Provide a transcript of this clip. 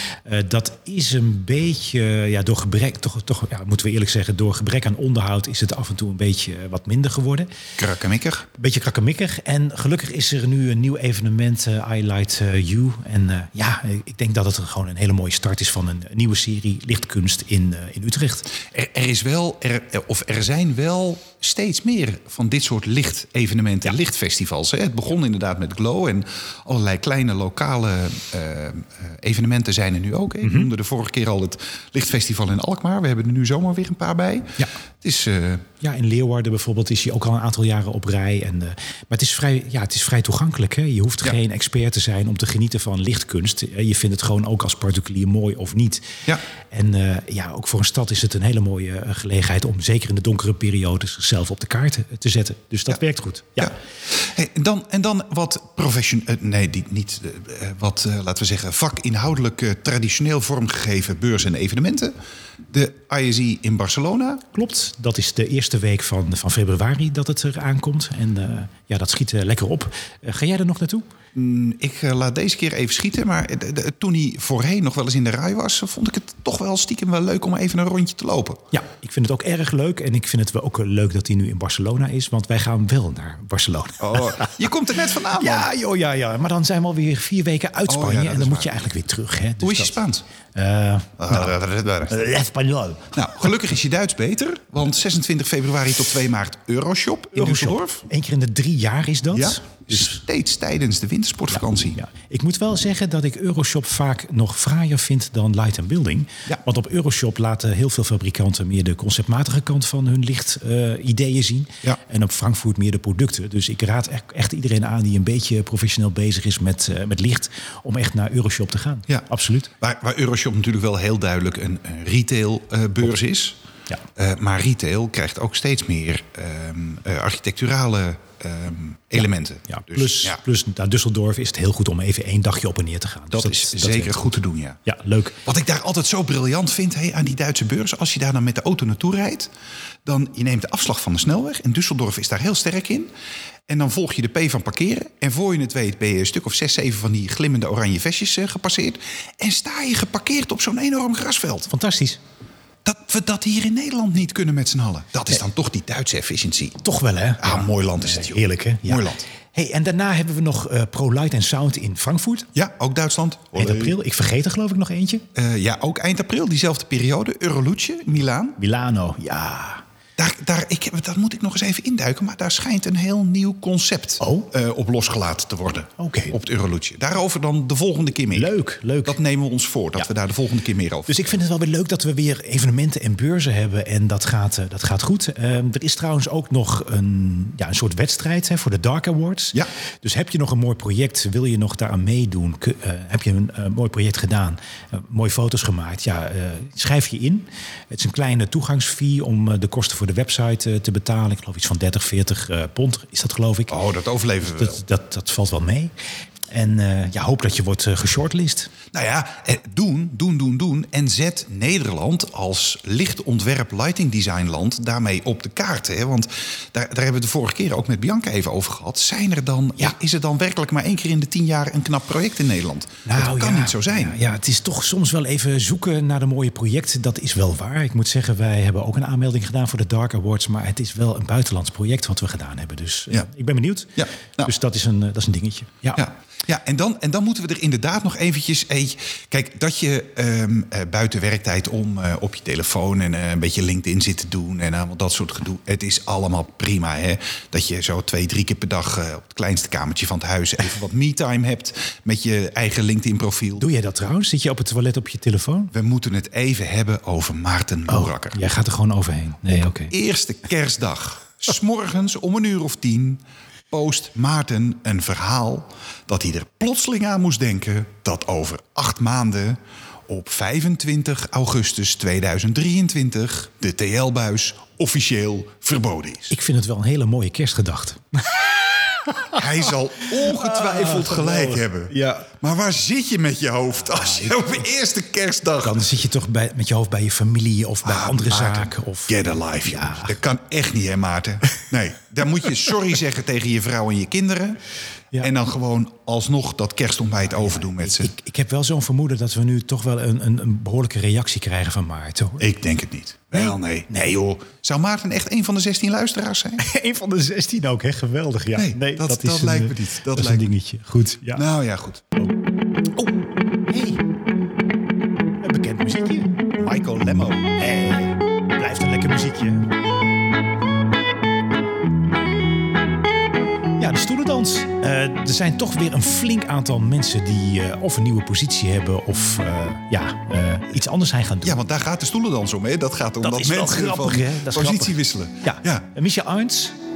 Eh, dat is een beetje, eh, ja, door gebrek, toch, toch ja, moeten we eerlijk zeggen, door gebrek aan onderhoud is het af en toe een beetje eh, wat minder geworden. Krakkemikker. Een beetje krakkemikkig. En gelukkig is er nu een nieuw evenement, eh, I Light eh, You. En eh, ja, eh, ik denk dat het gewoon een hele mooie start is van een nieuwe serie lichtkunst in, eh, in Utrecht. Er, er is wel, er, er- of er zijn wel steeds meer van dit soort lichtevenementen, lichtfestivals. Hè? Het begon inderdaad met Glow en allerlei kleine lokale eh, eh, evenementen zijn er nu ook. Hè? Ik noemde de vorige keer al het lichtfestival in Alkmaar. We hebben er nu zomaar weer een paar bij. Ja. Het is, eh, Ja, in Leeuwarden bijvoorbeeld is hij ook al een aantal jaren op rij. En, eh, maar het is vrij, ja, het is vrij toegankelijk. Hè? Je hoeft Ja. geen expert te zijn om te genieten van lichtkunst. Eh, Je vindt het gewoon ook als particulier mooi of niet. Ja. En eh, ja, ook voor een stad is het een hele mooie eh, gelegenheid om zeker in de donkere periodes zichzelf op de kaart te zetten. Dus dat Ja. werkt goed. Ja. Ja. Hey, en, dan, en dan wat professioneel, nee, die, niet eh, eh, wat, eh, laten we zeggen, vakinhoudelijk eh, traditioneel vormgegeven beurzen en evenementen. De ISE in Barcelona. Klopt, dat is de eerste week van, van februari dat het er aankomt. En eh, ja, dat schiet eh, lekker op. Eh, ga jij er nog naartoe? Mm, Ik eh, laat deze keer even schieten, maar eh, de- de- toen hij voorheen nog wel eens in de rij was, eh, vond ik het toch wel stiekem wel leuk om even een rondje te lopen. Ja, ik vind het ook erg leuk. En ik vind het wel ook eh, leuk dat hij nu in Barcelona is. Want wij gaan wel naar Barcelona. Oh, je komt er net vandaan, man. Ja, joh, ja, ja. Maar dan zijn we alweer vier weken uit Oh, ja, Spanje. dat en is dan moet waar. je eigenlijk weer terug. Hè? Dus Hoe is je dat- Spaans? Eh, Espanyol. Nou, gelukkig is je Duits beter, want 26 februari tot 2 maart Euroshop in Düsseldorf. Eén keer in de drie jaar is dat. Ja, steeds tijdens de wintersportvakantie. Ja. Ik moet wel zeggen dat ik Euroshop vaak nog fraaier vind dan Light and Building. Ja. Want op Euroshop laten heel veel fabrikanten meer de conceptmatige kant van hun lichtideeën zien. Ja. En op Frankfurt meer de producten. Dus ik raad echt- echt iedereen aan die een beetje professioneel bezig is met, eh, met licht. om echt naar Euroshop te gaan. Ja. Absoluut. Waar, waar Euroshop natuurlijk wel heel duidelijk een, een retailbeurs is. Ja. Eh, maar retail krijgt ook steeds meer ehm, eh, architecturale ehm, elementen. Ja, Dus, plus, ja, plus naar Düsseldorf is het heel goed om even één dagje op en neer te gaan. dat, Dus is dat zeker werkt. goed te doen, ja. Ja, leuk. Wat ik daar altijd zo briljant vind hé, aan die Duitse beurs... als je daar dan met de auto naartoe rijdt... dan je neemt de afslag van de snelweg... en Düsseldorf is daar heel sterk in... en dan volg je de P van parkeren... en voor je het weet ben je een stuk of zes, zeven... van die glimmende oranje vestjes eh, gepasseerd... en sta je geparkeerd op zo'n enorm grasveld. Fantastisch. Dat we dat hier in Nederland niet kunnen met z'n allen. Dat is dan toch die Duitse efficiëntie. Toch wel, hè? Ah, mooi land is het, joh. Heerlijk, hè? Mooi land. Hey, en daarna hebben we nog eh, Pro Light and Sound in Frankfurt. Ja, ook Duitsland. Eind april. Ik vergeet er geloof ik nog eentje. Eh, ja, ook eind april, diezelfde periode. Euroluce, Milaan. Milano, ja. Daar, daar, ik, dat moet ik nog eens even induiken, maar daar schijnt een heel nieuw concept Oh. eh, op losgelaten te worden. Oké. Op het Euroluce. Daarover dan de volgende keer meer. Leuk, leuk. Dat nemen we ons voor, dat Ja. we daar de volgende keer meer over. Dus ik vind het wel weer leuk dat we weer evenementen en beurzen hebben. En dat gaat, eh, dat gaat goed. Ehm, er is trouwens ook nog een, ja, een soort wedstrijd hè, voor de Dark Awards. Ja. Dus heb je nog een mooi project? Wil je nog daaraan meedoen? Ku- eh, heb je een eh, mooi project gedaan? eh, mooie foto's gemaakt? Ja, eh, schrijf je in. Het is een kleine toegangsfee om eh, de kosten voor de website eh, te betalen. Ik geloof iets van 30, 40 eh, pond is dat geloof ik. Oh, dat overleven we wel. Dat, dat, dat valt wel mee. En eh, ja, hoop dat je wordt eh, geshortlist. Nou ja, eh, doen, doen, doen, doen. En zet Nederland als lichtontwerp, lighting design land daarmee op de kaart. Hè? Want daar, daar hebben we het de vorige keer ook met Bianca even over gehad. Zijn er dan, ja. Is er dan werkelijk maar één keer in de tien jaar een knap project in Nederland? dat kan Nou, ja, niet zo zijn. Ja, ja, het is toch soms wel even zoeken naar de mooie projecten. Dat is wel waar. Ik moet zeggen, wij hebben ook een aanmelding gedaan voor de Dark Awards. Maar het is wel een buitenlands project wat we gedaan hebben. Dus eh, Ja. ik ben benieuwd. Ja, nou. Dus dat is, een, eh, dat is een dingetje. Ja. Ja, ja en, dan, en dan moeten we er inderdaad nog eventjes... eh, kijk, dat je ehm, eh, buiten werktijd om eh, op je telefoon... en eh, een beetje LinkedIn zit te doen en allemaal dat soort gedoe... het is allemaal prima, hè. Dat je zo twee, drie keer per dag eh, op het kleinste kamertje van het huis... even wat me-time hebt met je eigen LinkedIn-profiel. Doe jij dat trouwens? Zit je op het toilet op je telefoon? We moeten het even hebben over Maarten Boerakker. Jij gaat er gewoon overheen. Nee, oké. Eerste kerstdag, smorgens om een uur of tien... post Maarten een verhaal dat hij er plotseling aan moest denken... dat over acht maanden op 25 augustus 2023... de TL-buis officieel verboden is. Ik vind het wel een hele mooie kerstgedachte. Hij zal ongetwijfeld gelijk hebben. Ah, Ja. Maar waar zit je met je hoofd als je op eerste kerstdag... Dan zit je toch bij, met je hoofd bij je familie of bij andere zaken. Of... Get alive, jongens. Dat kan echt niet, hè, Maarten? Nee, daar moet je sorry zeggen tegen je vrouw en je kinderen. Ja. En dan gewoon alsnog dat kerstontbijt overdoen met ze. Ik, ik heb wel zo'n vermoeden dat we nu toch wel een, een, een behoorlijke reactie krijgen van Maarten. hoor. Ik denk het niet. Wel, nee. Nee, joh. Zou Maarten echt een van de 16 luisteraars zijn? Een van de 16 ook, hè? Geweldig. Ja. Nee, dat- dat een, lijkt me eh, niet. Dat is lijkt me een dingetje. Goed. Ja. Nou ja, goed. oh, hey. Een bekend muziekje. Michael Lemmo. Hey. Blijft een lekker muziekje. Ja, de stoelendans. Eh, er zijn toch weer een flink aantal mensen die eh, of een nieuwe positie hebben of eh, ja, eh, iets anders zijn gaan doen. Ja, want daar gaat de stoelendans om, hè? Dat gaat om dat, is wel mensen grappig, van hè? Dat is positie grappig. wisselen. Ja. ja. En Michel Arends,